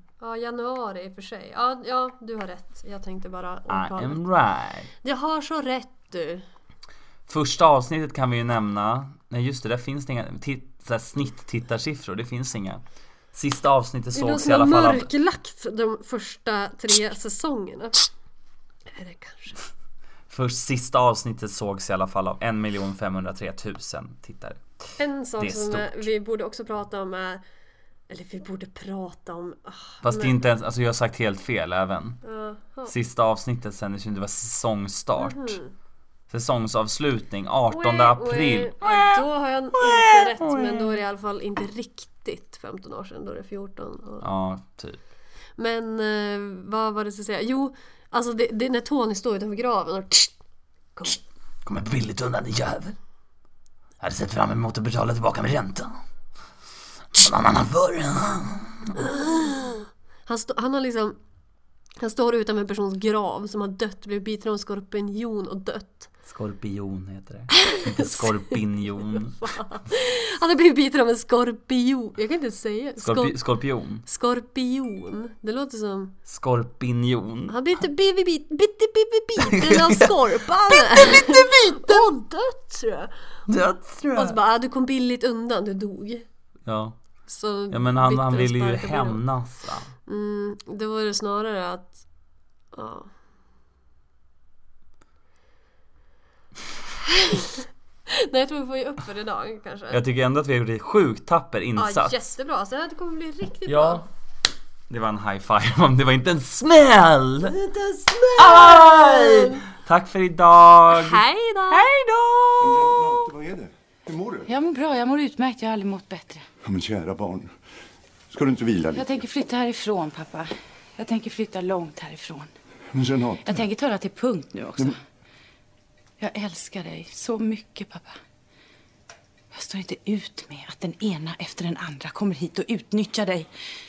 Ja, januari i och för sig. Ja, ja, du har rätt. Jag tänkte bara I årtalet. am right. Jag har så rätt du. Första avsnittet kan vi ju nämna. Nej just det, där finns det inga titt, så här snitttittarsiffror. Det finns inga. Sista avsnittet Det är någon sågs i som har alla fall av, mörklagt de första tre säsongerna. Är det kanske? Först sista avsnittet sågs i alla fall av 1 503 000 tittare. En Det är sak som eh, stort. vi borde också prata om är... Eller vi borde prata om... ah, Fast det är men- inte ens, alltså jag har sagt helt fel även. Jaha. Sista avsnittet sändes ju, det var säsongstart. Mm. Säsongsavslutning 18 Oj, april. oj. Ja, Då har jag inte rätt, men då är det i alla fall inte riktigt 15 år sedan, då är det 14. Och... Ja, typ. Men eh, vad var det jag skulle säga? Jo, alltså det, det är när Tony står utanför graven och tsch, kom. Kommer billigt undan din jävel. Jag hade sett fram emot att betala tillbaka med ränta. Någon annan förr. han, stå, han har liksom han står utanför en persons grav som har dött, blivit biten av en skorpion och dött. Skorpion heter det. Inte skorpinjon. Han har blivit biten av en skorpion. Jag kan inte säga. Skorpi- Skor, skorpion. skorpion. Det låter som... Skorpinjon. Han blir inte blivit bit- bit- bit- bit- biten av skorpan. Bitte, bitte, biten! Och dött tror jag. Och så bara, ah, du kom billigt undan, du dog. Ja. Så ja, men han, bitter och han ville ju sparkade på honom. hämnas. va? Mm, det var det snarare att... Ja. Nej, jag tror vi får ge upp för idag kanske. Jag tycker ändå att vi har gjort en sjukt tapper ja, insats. jättebra. Så det här kommer bli riktigt Ja. bra. Det var en high five om det var inte en smäll! Lite Aj! Tack för idag! Hej då! Hej då! Renate, vad är det? Hur mår du? Jag mår bra, jag mår utmärkt. Jag har aldrig mått bättre. Ja, men kära barn, ska du inte vila Jag lite? tänker flytta härifrån, pappa. Jag tänker flytta långt härifrån. Men Renate, Jag tänker ta det till punkt nu också. Jag älskar dig så mycket, pappa. Jag står inte ut med att den ena efter den andra kommer hit och utnyttjar dig.